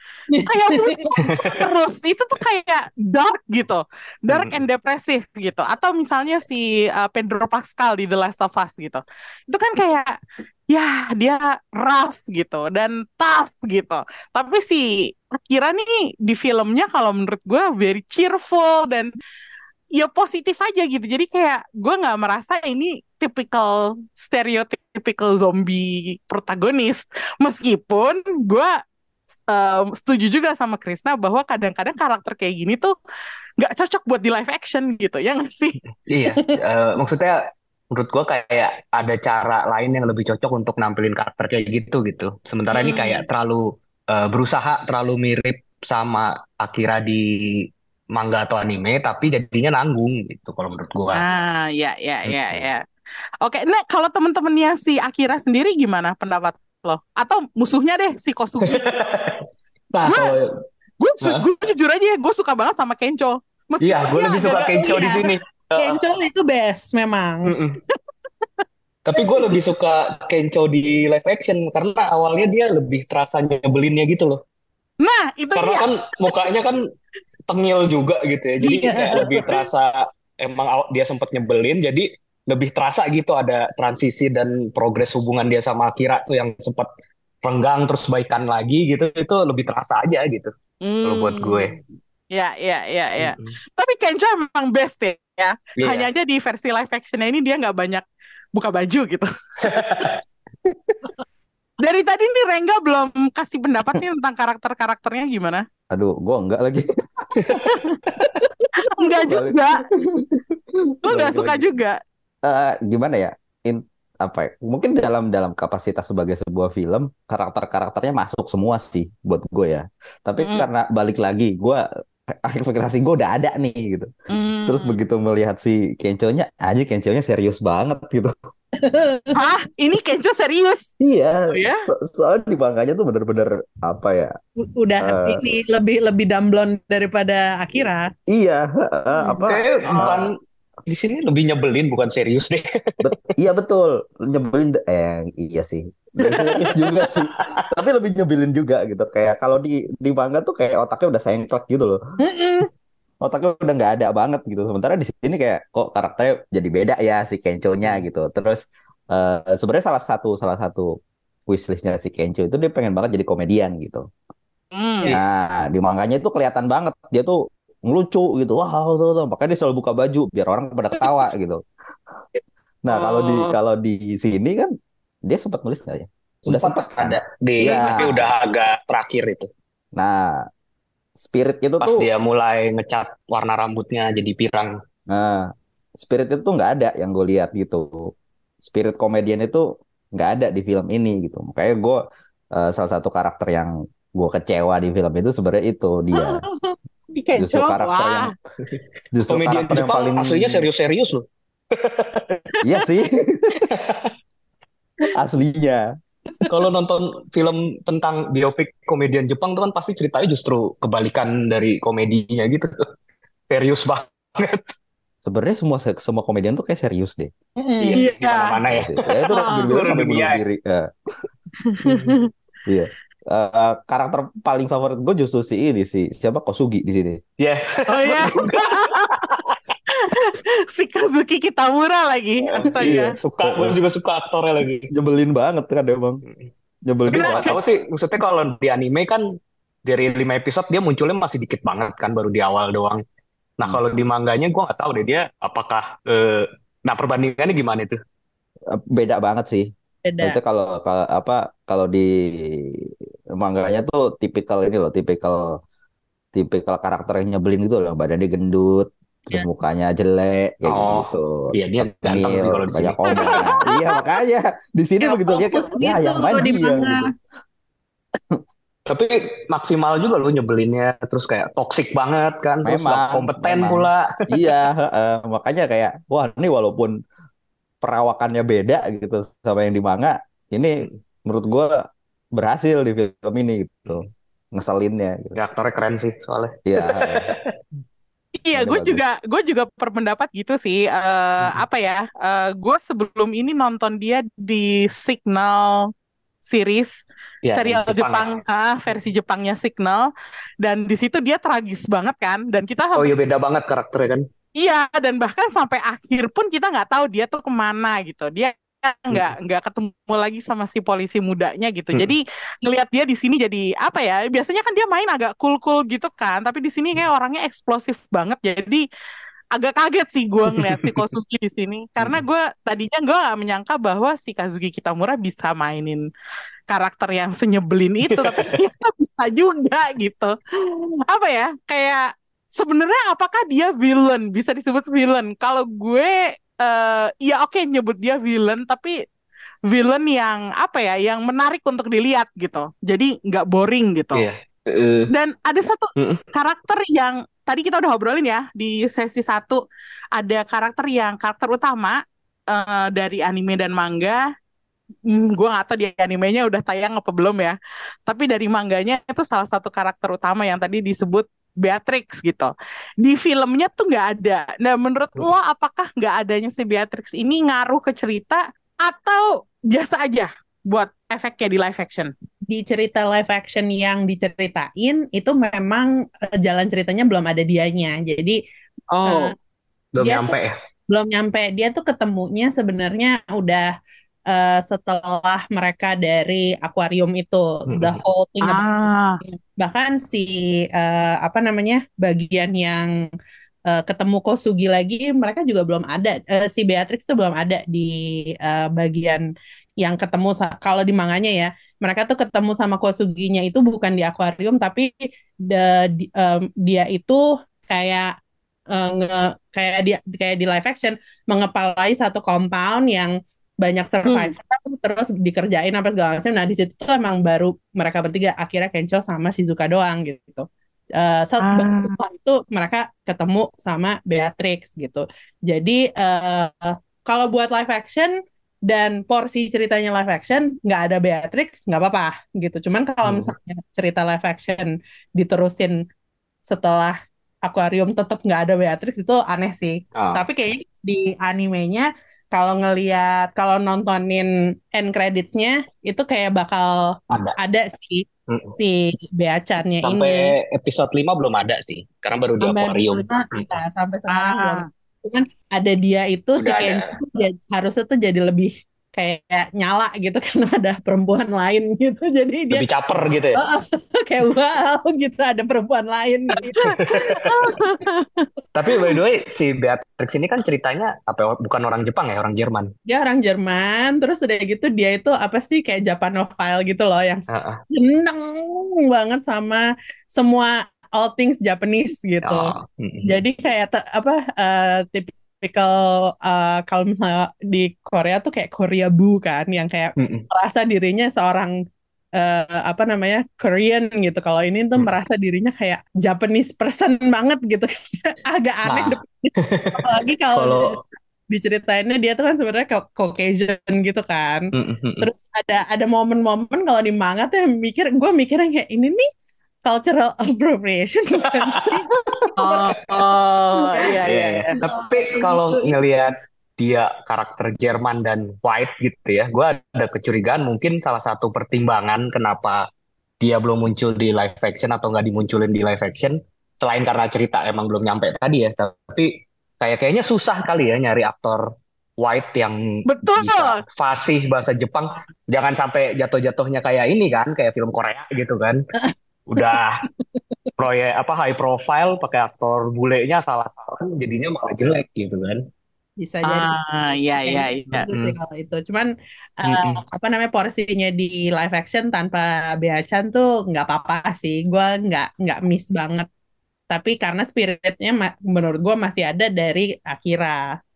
kayak terus itu tuh kayak dark gitu. Dark Hmm. and depresif gitu. Atau misalnya si uh, Pedro Pascal di The Last of Us gitu. Itu kan kayak ya dia rough gitu dan tough gitu. Tapi si Akira nih di filmnya kalau menurut gue very cheerful dan ya positif aja gitu. Jadi kayak gue nggak merasa ini typical stereotypical zombie protagonis. Meskipun gue um, setuju juga sama Krisna bahwa kadang-kadang karakter kayak gini tuh nggak cocok buat di live action gitu ya nggak sih? Iya, eh, maksudnya menurut gua kayak ada cara lain yang lebih cocok untuk nampilin karakter kayak gitu gitu. Sementara ini Hmm. kayak terlalu eh, berusaha terlalu mirip sama Akira di manga atau anime, tapi jadinya nanggung gitu kalau menurut gua. Ah, ya, ya, ya, Mm-mm. ya. Oke, nah kalau temen-temennya si Akira sendiri gimana pendapat lo? Atau musuhnya deh si Kosugi? Nah, gue, gue jujur aja, gue suka banget sama Kencho. Meskipun iya, gue dia lebih suka agak- Kencho di iya. sini. Kencho itu best memang. Tapi gue lebih suka Kencho di live action karena awalnya dia lebih terasa nyebelinnya gitu loh. Nah, itu Karena dia. kan mukanya kan tengil juga gitu ya. Jadi Iya. kayak lebih terasa emang dia sempat nyebelin jadi lebih terasa gitu ada transisi dan progres hubungan dia sama Akira tuh yang sempat renggang terus baikan lagi gitu itu lebih terasa aja gitu kalau buat gue. Hmm. Ya, ya, ya, ya. Mm-mm. Tapi Kencho emang best ya. Iya. Hanya aja di versi live actionnya ini dia nggak banyak buka baju gitu. Dari tadi nih Rengga belum kasih pendapat nih tentang karakter-karakternya gimana? Aduh, gua enggak lagi. Enggak juga. Lo nggak suka lagi. juga. Eh, gimana ya? In, apa ya? Mungkin dalam dalam kapasitas sebagai sebuah film, karakter-karakternya masuk semua sih buat gue ya. Tapi Mm-mm. karena balik lagi, gue ekspektasi gue udah ada nih gitu. Hmm. Terus begitu melihat si Kencho-nya, aja Kencho-nya serius banget gitu. Hah? Ini Kencho serius? Iya, Oh ya? so- soalnya di manganya tuh bener-bener apa ya? U- udah Eh. ini lebih lebih damblon daripada Akira Iya, Hmm. apa? Kayaknya eh, bukan di sini lebih nyebelin bukan serius deh. Bet- iya betul, nyebelin eh iya sih. Serius juga sih. Tapi lebih nyebelin juga gitu. Kayak kalau di di manga tuh kayak otaknya udah sengklek gitu loh. Otaknya udah nggak ada banget gitu. Sementara di sini kayak kok karakternya jadi beda ya si Kencho-nya gitu. Terus eh, sebenarnya salah satu salah satu wishlistnya si Kencho itu dia pengen banget jadi komedian gitu. Hmm. Nah, di manganya itu kelihatan banget dia tuh ngelucu gitu. Wah, tuh, tuh. Makanya dia selalu buka baju biar orang pada ketawa gitu. Nah, kalau di Oh. kalau di sini kan dia sempat nulis nggak ya? Udah sempat kan? ada di Iya. tapi udah agak terakhir itu. Nah, spirit itu Pas tuh dia mulai ngecat warna rambutnya jadi pirang. nah spirit itu nggak ada yang gue lihat gitu spirit komedian itu nggak ada di film ini gitu makanya gue uh, salah satu karakter yang gue kecewa di film itu sebenarnya itu dia justru karakter yang justru komedian karakter Jepang yang paling aslinya serius-serius loh. Iya sih. Aslinya. Kalau nonton film tentang biopik komedian Jepang tuh kan pasti ceritanya justru kebalikan dari komedinya gitu. Serius banget. Sebenarnya semua semua komedian tuh kayak serius deh. Mm, iya yeah. mana ya. Ya itu udah sampai bunuh diri. Ya. iya uh, karakter paling favorit gue justru si ini si siapa Kosugi di sini. Yes. Oh iya. si Kazuki Kitamura lagi. Iya, Astaga. Iya, suka gue juga suka aktornya lagi. Nyebelin banget kan emang. Nyebelin banget. Tahu sih maksudnya kalau di anime kan dari lima episode dia munculnya masih dikit banget kan baru di awal doang. Nah hmm. kalau di mangganya gue nggak tahu deh dia apakah eh, nah perbandingannya gimana itu? Beda banget sih. Beda. Itu kalau kalau apa kalau di mangganya tuh tipikal ini loh, tipikal tipikal karakter yang nyebelin gitu loh, badannya gendut, terus yeah. mukanya jelek kayak oh, gitu. Iya dia ganteng sih kalau di banyak komen. iya makanya di sini ya, begitu kan ya yang mandi ya gitu. Tapi maksimal juga lo nyebelinnya terus kayak toxic banget kan terus memang, kompeten memang. pula. iya, uh, makanya kayak wah ini walaupun perawakannya beda gitu sama yang di manga, ini menurut gua berhasil di film ini gitu ngeselinnya gitu. ya aktornya keren sih soalnya iya Iya, gue juga gue juga berpendapat gitu sih. Uh, hmm. Apa ya? Uh, gue sebelum ini nonton dia di Signal series ya, serial Jepang, Jepang ya. ah, versi Jepangnya Signal dan di situ dia tragis banget kan dan kita oh iya beda banget karakternya kan iya dan bahkan sampai akhir pun kita nggak tahu dia tuh ke mana gitu dia nggak nggak ketemu lagi sama si polisi mudanya gitu. Hmm. Jadi ngelihat dia di sini jadi apa ya? Biasanya kan dia main agak cool-cool gitu kan, tapi di sini kayak orangnya eksplosif banget. Jadi agak kaget sih gue ngeliat si Kosugi di sini karena gue tadinya gue gak menyangka bahwa si Kazuki Kitamura bisa mainin karakter yang senyebelin itu tapi ternyata bisa juga gitu apa ya kayak sebenarnya apakah dia villain bisa disebut villain kalau gue uh, ya oke okay, nyebut dia villain tapi villain yang apa ya yang menarik untuk dilihat gitu jadi nggak boring gitu yeah. Iya. uh, dan ada satu uh, karakter yang tadi kita udah ngobrolin ya di sesi satu ada karakter yang karakter utama uh, dari anime dan manga hmm, gue gak tahu di animenya udah tayang apa belum ya tapi dari mangganya itu salah satu karakter utama yang tadi disebut Beatrix gitu. Di filmnya tuh nggak ada. Nah, menurut hmm. lo apakah nggak adanya si Beatrix ini ngaruh ke cerita atau biasa aja buat efeknya di live action? Di cerita live action yang diceritain itu memang uh, jalan ceritanya belum ada dianya. Jadi oh, uh, belum nyampe ya. Belum nyampe. Dia tuh ketemunya sebenarnya udah uh, setelah mereka dari akuarium itu hmm. the whole thing ah. bahkan si uh, apa namanya bagian yang uh, ketemu Kosugi lagi mereka juga belum ada uh, si Beatrix tuh belum ada di uh, bagian yang ketemu kalau di manganya ya mereka tuh ketemu sama Kosuginya itu bukan di akuarium tapi the, di, um, dia itu kayak uh, nge, kayak di kayak di live action mengepalai satu compound yang banyak survivor hmm. terus dikerjain apa segala macam. Nah di situ tuh emang baru mereka bertiga akhirnya Kencho sama Shizuka doang gitu. Uh, setelah ah. itu mereka ketemu sama Beatrix gitu. Jadi uh, kalau buat live action dan porsi ceritanya live action nggak ada Beatrix nggak apa-apa gitu. Cuman kalau hmm. misalnya cerita live action diterusin setelah akuarium tetap nggak ada Beatrix itu aneh sih. Oh. Tapi kayaknya di animenya kalau ngelihat kalau nontonin end creditsnya itu kayak bakal ada, ada sih hmm. si Beacannya ini. Sampai episode 5 belum ada sih. Karena baru di akuarium. Iya, sampai sekarang ah. belum. Cuman ada dia itu Udah si Kenji harusnya tuh jadi lebih kayak nyala gitu karena ada perempuan lain gitu jadi dia lebih caper gitu ya oh, kayak wow gitu ada perempuan lain gitu. tapi by the way si Beatrix ini kan ceritanya apa bukan orang Jepang ya orang Jerman dia orang Jerman terus udah gitu dia itu apa sih kayak Japanophile gitu loh yang uh -uh. seneng banget sama semua all things Japanese gitu oh. jadi kayak apa uh, tipikal uh, kalau misalnya di Korea tuh kayak Korea Bu kan yang kayak Mm-mm. merasa dirinya seorang uh, apa namanya Korean gitu. Kalau ini tuh Hmm. merasa dirinya kayak Japanese person banget gitu. Agak aneh Nah. Apalagi kalau diceritainnya dia tuh kan sebenarnya Cau- Caucasian gitu kan. Mm-mm, mm-mm. Terus ada ada momen-momen kalau di manga tuh yang mikir gue mikirnya kayak ini nih cultural appropriation bukan sih? Oh, oh, iya, iya, Iya, iya. iya. Tapi kalau ngelihat dia karakter Jerman dan White gitu ya, gue ada kecurigaan mungkin salah satu pertimbangan kenapa dia belum muncul di live action atau nggak dimunculin di live action, selain karena cerita emang belum nyampe tadi ya, tapi kayak kayaknya susah kali ya nyari aktor White yang Betul. bisa fasih bahasa Jepang. Jangan sampai jatuh-jatuhnya kayak ini kan, kayak film Korea gitu kan. Udah proyek apa high profile pakai aktor bulenya salah-salah jadinya malah jelek gitu kan. Bisa jadi. Ah, iya, iya, iya. Bagus sih Mm. kalau itu. Cuman eh, Mm-mm. apa namanya porsinya di live action tanpa Bea Chan tuh nggak apa-apa sih. Gua nggak nggak miss banget. Tapi karena spiritnya ma- menurut gua masih ada dari Akira.